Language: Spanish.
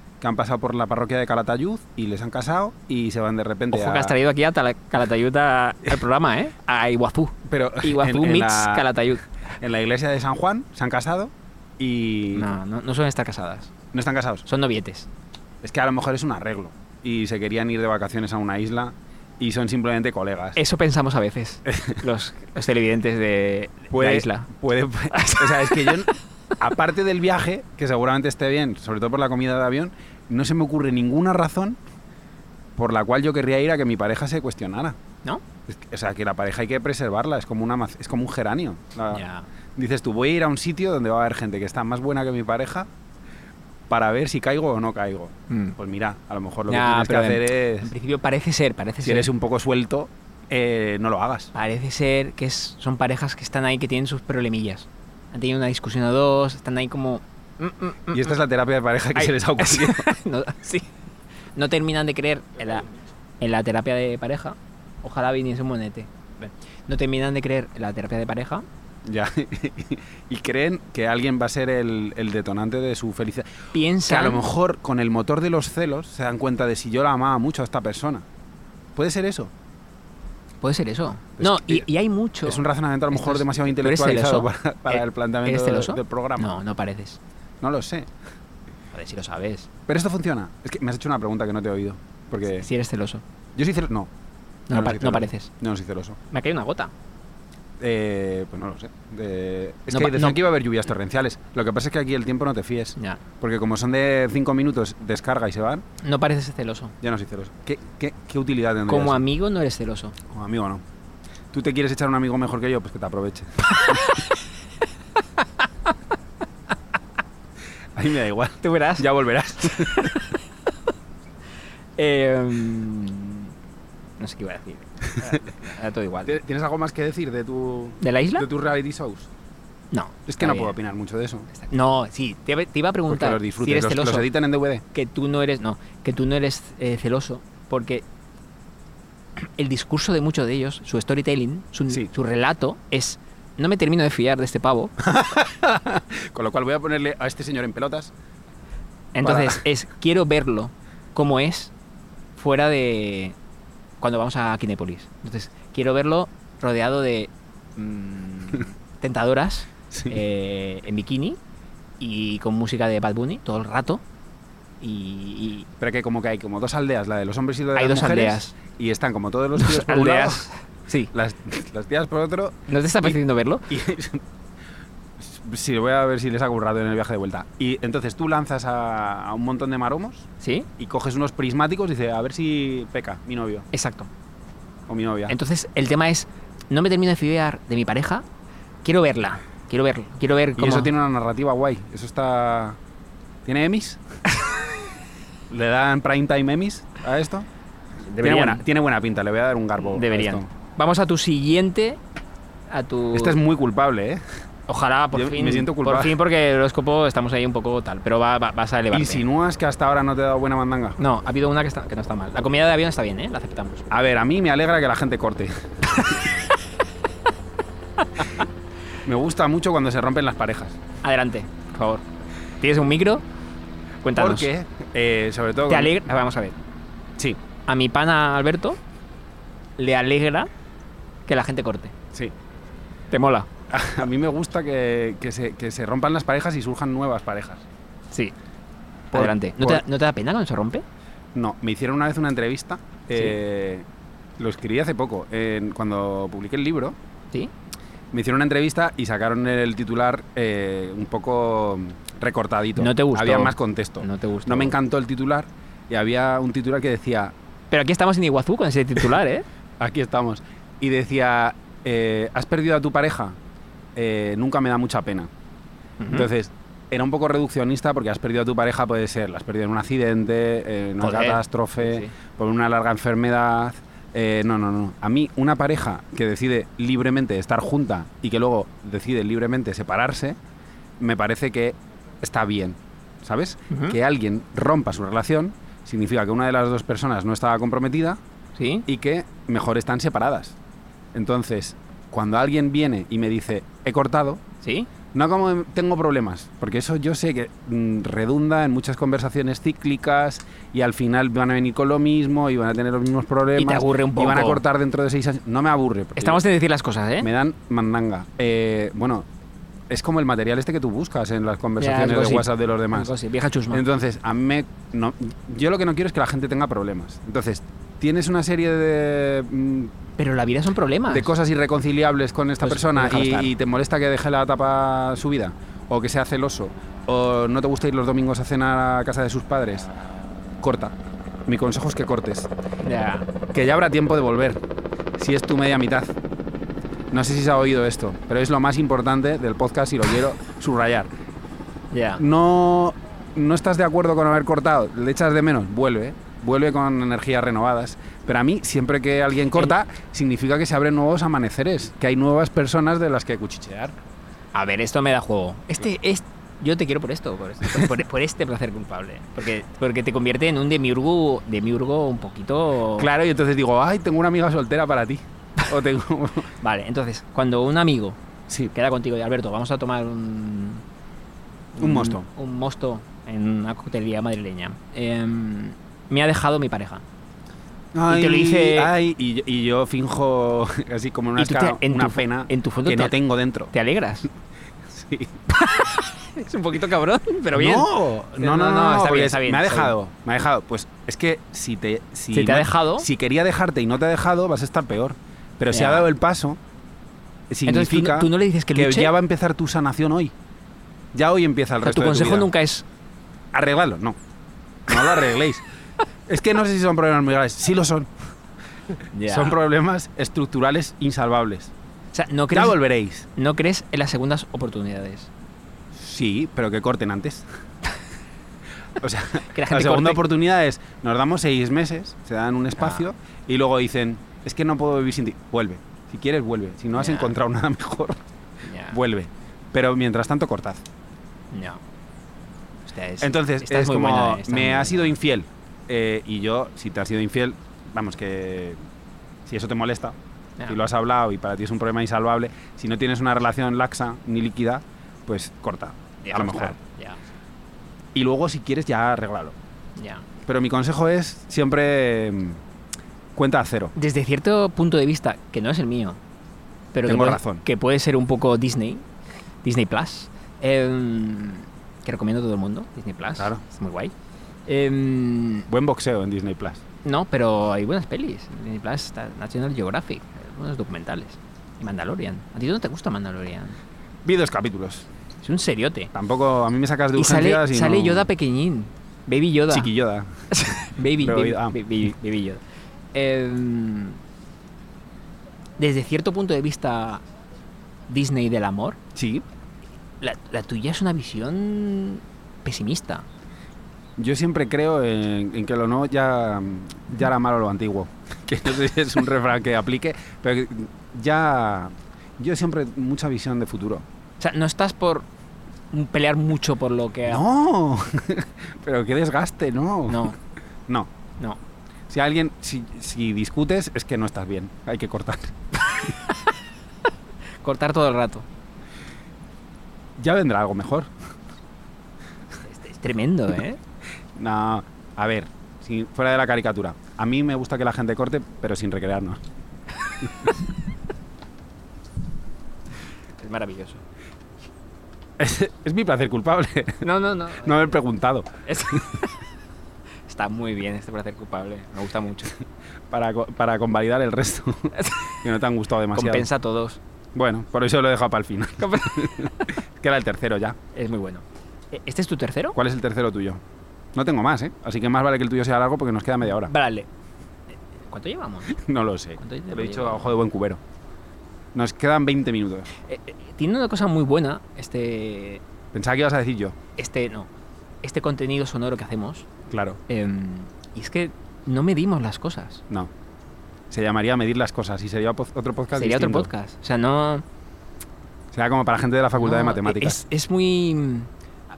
Que han pasado por la parroquia de Calatayud y les han casado y se van de repente Ojo a... que has traído aquí a Tala- Calatayuda al programa, ¿eh? A Iguazú. Pero Iguazú en, en Mix la, Calatayud. en la iglesia de San Juan se han casado y No, no. no, no son estar casadas. están casados. Son novietes. Es que a lo mejor es un arreglo. Y se querían ir de vacaciones a una isla y son simplemente colegas. Eso pensamos a veces, los, los televidentes de Puede- la isla. puede- o sea, es que yo, aparte del viaje, que seguramente esté bien, sobre todo por la comida de avión, no se me ocurre ninguna razón por la cual yo querría ir a que mi pareja se cuestionara. ¿No? Es que- o sea, que la pareja hay que preservarla, es como, una, maz- es como un geranio. La- Ya. Dices tú, voy a ir a un sitio donde va a haber gente que está más buena que mi pareja para ver si caigo o no caigo. Mm. Pues mira, a lo mejor lo Ya, que pero en- tienes que hacer En es, principio parece ser, parece si ser. eres un poco suelto, eh, no lo hagas. Parece ser que es- son parejas que están ahí que tienen sus problemillas. Han tenido una discusión a dos, están ahí como. mm, mm, mm, Y esta es la terapia de pareja que Ay. se les ha ocurrido. no, sí. No terminan de creer en la, en la terapia de pareja. Ojalá viniese un monete. Ven. No terminan de creer en la terapia de pareja. Ya. y creen que alguien va a ser el, el detonante de su felicidad. Que Piensan. a lo mejor con el motor de los celos se dan cuenta de si yo la amaba mucho a esta persona. Puede ser eso. Puede ser eso. Es No, que- y, y hay mucho. Es un razonamiento a lo Esto mejor es- demasiado ¿tú eres intelectualizado celoso? para, para Eh, el ¿Eres planteamiento celoso? de- del programa. No, no pareces. No lo sé. Joder, si lo sabes. Pero esto funciona. Es que me has hecho una pregunta que no te he oído. Porque Si eres celoso. yo soy celoso. No. No, pa- soy no celoso. pareces. No, no soy celoso. Me ha caído una gota. Eh, pues no lo sé. Eh, es No que pa- decían no. que iba a haber lluvias torrenciales. Lo que pasa es que aquí el tiempo no te fíes. Ya. Porque como son de 5 minutos, descarga y se van. No pareces celoso. Ya no soy celoso. ¿Qué, qué, qué utilidad tendría Como eso? amigo no eres celoso. Como amigo no. ¿Tú te quieres echar un amigo mejor que yo? Pues que te aproveche. A mí me da igual. Tú verás. Ya volverás. Em, no sé qué iba a decir. Era todo igual. ¿Tie- ¿Tienes algo más que decir de tu, ¿De la isla? de tus reality shows? No. Es que está no bien. puedo opinar mucho de eso. No, sí, te, iba- te iba a Porque preguntar los si disfrutes. eres los, celoso, los editan en DVD. que tú no eres, no, que tú no eres eh, celoso, porque el discurso de muchos de ellos, su storytelling, su, Sí. su relato es no me termino de fiar de este pavo. Con lo cual voy a ponerle a este señor en pelotas. Entonces, es quiero verlo como es fuera de cuando vamos a Kinépolis. Entonces, quiero verlo rodeado de mm, tentadoras Sí. eh, en bikini y con música de Bad Bunny todo el rato. Y, y Pero que como que hay como dos aldeas, la de los hombres y la de hay las dos mujeres, aldeas. Y están como todos los tíos Dos por un lado, aldeas. Sí. las, las tías por otro ¿No te está pareciendo verlo? Y sí, voy a ver si les ha currado en el viaje de vuelta. Y entonces tú lanzas a, a un montón de maromos Sí. y coges unos prismáticos y dices, a ver si peca mi novio Exacto. o mi novia. Entonces, el tema es, no me termino de fiar de mi pareja, quiero verla. Quiero verlo. Quiero ver y cómo... eso tiene una narrativa guay. Eso está... ¿Tiene Emmys? ¿Le dan prime time Emmys a esto? Tiene Deberían. buena, tiene buena pinta, le voy a dar un garbo. a Deberían. esto. Vamos a tu siguiente. A tu. Esta es muy culpable, ¿eh? Ojalá por yo fin. me siento Por culpable. fin, porque el horóscopo estamos ahí un poco tal. Pero va, va- vas a elevar. ¿Insinúas que hasta ahora no te he dado buena mandanga? No, ha habido una que, está- que no está mal. La comida de avión está bien, ¿eh? La aceptamos. A ver, a mí me alegra que la gente corte. me gusta mucho cuando se rompen las parejas. Adelante, por favor. ¿Tienes un micro? Cuéntanos. Porque, eh, sobre todo... ¿Te con- alegra? Ah, Vamos a ver. Sí, A mi pana Alberto le alegra que la gente corte. sí. ¿Te mola? A, mí me gusta que, que se, que se rompan las parejas y surjan nuevas parejas. Sí. Por- Adelante. ¿No, por- te, no te da pena cuando se rompe? No, me hicieron una vez una entrevista. eh, Lo escribí hace poco. en- cuando publiqué el libro, Sí. me hicieron una entrevista y sacaron el titular eh, un poco recortadito. No te gustó. Había más contexto. No te gusta. no me encantó el titular y había un titular que decía Pero aquí estamos en Iguazú con ese titular, ¿eh? Aquí estamos. Y decía, eh, ¿has perdido a tu pareja? Eh, nunca me da mucha pena. Ujú. Entonces, era un poco reduccionista porque has perdido a tu pareja, puede ser, la has perdido en un accidente, en una Joder. catástrofe, Sí. por una larga enfermedad. Eh, no, no, no. A mí, una pareja que decide libremente estar junta y que luego decide libremente separarse, me parece que está bien. ¿Sabes? Ujú. Que alguien rompa su relación significa que una de las dos personas no estaba comprometida Sí. y que mejor están separadas. Entonces, cuando alguien viene y me dice, he cortado, Sí. no como tengo problemas, porque eso yo sé que mm, redunda en muchas conversaciones cíclicas y al final van a venir con lo mismo y van a tener los mismos problemas. aburre un Y van a poco. cortar dentro de seis años. No me aburre. porque Estamos de decir las cosas, ¿eh? Me dan mandanga. Eh, bueno, es como el material este que tú buscas en las conversaciones algo de así. WhatsApp de los demás. Algo así, vieja chusma. Entonces, a mí me- no, yo lo que no quiero es que la gente tenga problemas. Entonces, tienes una serie de, mm, Pero la vida son problemas. de cosas irreconciliables con esta Pues, persona déjalo y, estar. y te molesta que deje la tapa subida, o que sea celoso, o no te gusta ir los domingos a cenar a casa de sus padres, corta. Mi consejo es que cortes. Ya. Que ya habrá tiempo de volver, si es tu media mitad. No sé si se ha oído esto, pero es lo más importante del podcast y lo quiero subrayar. ya. No, no estás de acuerdo con haber cortado, le echas de menos, vuelve. Vuelve con energías renovadas. Pero a mí, siempre que alguien corta, significa que se abren nuevos amaneceres, que hay nuevas personas de las que cuchichear. A ver, esto me da juego. Este es. Yo te quiero por esto, por, esto, por, por este placer culpable. Porque, porque te convierte en un demiurgo, demiurgo un poquito. Claro, y entonces digo, ay, tengo una amiga soltera para ti. O tengo... Vale, entonces, cuando un amigo Sí, queda contigo y Alberto, vamos a tomar un. Un mosto. Un mosto en una coctelería madrileña. Em, me ha dejado mi pareja. Y te lo hice- ay, y, yo- y yo finjo así como una, Y tú te- escala- en una tu fo- pena en tu fondo que te- no tengo dentro. ¿Te alegras? Sí. es un poquito cabrón, pero bien. No, no, no, no, no, está porque bien, está bien, Me ha está dejado, me ha dejado. Pues es que si te, si Si te ha no- dejado. si quería dejarte y no te ha dejado, vas a estar peor. Pero si Ya. ha dado el paso, entonces tú, significa tú no le dices que que luche. ya va a empezar tu sanación hoy. Ya hoy empieza o el sea, tu resto de consejo vida. nunca es. Arreglalo, no. No lo arregléis. es que no sé si son problemas muy graves. Sí lo son. Son problemas estructurales insalvables. O sea, no Ya crees, volveréis. no crees en las segundas oportunidades. Sí, pero que corten antes. o sea, Que la La gente corte- segunda Ah. oportunidad es, nos damos seis meses, se dan un espacio y luego dicen, es que no puedo vivir sin ti. Vuelve. Si quieres, vuelve. Si no has Ya. encontrado nada mejor, Ya, vuelve. Pero mientras tanto, cortad. no. Hostia, es- Entonces, estás es muy como, buena, estás muy me has buena. sido infiel. Eh, y yo, si te has sido infiel, vamos, que si eso te molesta, Ya. si lo has hablado y para ti es un problema insalvable, si no tienes una relación laxa ni líquida, pues corta. Ya, a lo mejor. claro, Ya, Y luego, si quieres, ya arreglalo. ya. Pero mi consejo es siempre mm, cuenta a cero. Desde cierto punto de vista, que no es el mío, pero Tengo que, puede, razón. que puede ser un poco Disney, Disney Plus, em, que recomiendo a todo el mundo, Disney Plus. Claro. Es muy guay. Em, Buen boxeo en Disney Plus. no, pero hay buenas pelis. Disney Plus está National Geographic, hay buenos documentales. Y Mandalorian. ¿A ti no te gusta Mandalorian? Vi dos capítulos. Es un seriote. Tampoco a mí me sacas de Y sale, urgencias y sale no- Yoda pequeñín. Baby Yoda. Chiqui Yoda. Baby, Pero baby, Yoda. ah. baby- baby Yoda. Em, desde cierto punto de vista Disney del amor, Sí. la, la tuya es una visión pesimista. Yo siempre creo en, en que lo no ya, ya era malo lo antiguo. Que no sé si es un refrán que aplique, pero que ya. Yo siempre mucha visión de futuro. O sea, no estás por pelear mucho por lo que... ¡No! pero qué desgaste, ¿no? Eh. no, No. no. Si alguien. Si, si discutes, es que no estás bien. Hay que cortar. Cortar todo el rato. Ya vendrá algo mejor. Es, es tremendo, ¿eh? No, a ver, si fuera de la caricatura. A mí me gusta que la gente corte, pero sin recrearnos. Es maravilloso. Es, es mi placer culpable, No, no, no. no haber preguntado. Es- está muy bien este placer culpable. Me gusta mucho. Para, co- para convalidar el resto, que no te han gustado demasiado. Compensa a todos. Bueno, por eso lo he dejado para el final. que era el tercero ya. Es muy bueno. Eh, ¿Este es tu tercero? ¿Cuál es el tercero tuyo? No tengo más, ¿eh? Así que más vale que el tuyo sea largo porque nos queda media hora. Vale. Eh, ¿Cuánto llevamos? No lo sé. ¿Cuánto Te tiempo lo he dicho lleva? a ojo de buen cubero. Nos quedan 20 minutos. Eh, eh, tiene una cosa muy buena este. Pensaba que ibas a decir yo. Este. No. Este contenido sonoro que hacemos. Claro. em, y es que no medimos las cosas. No. Se llamaría Medir las Cosas y sería po- otro podcast Sería otro distinto. podcast. O sea, no. Será como para gente de la Facultad de no, Matemáticas. Es, es muy.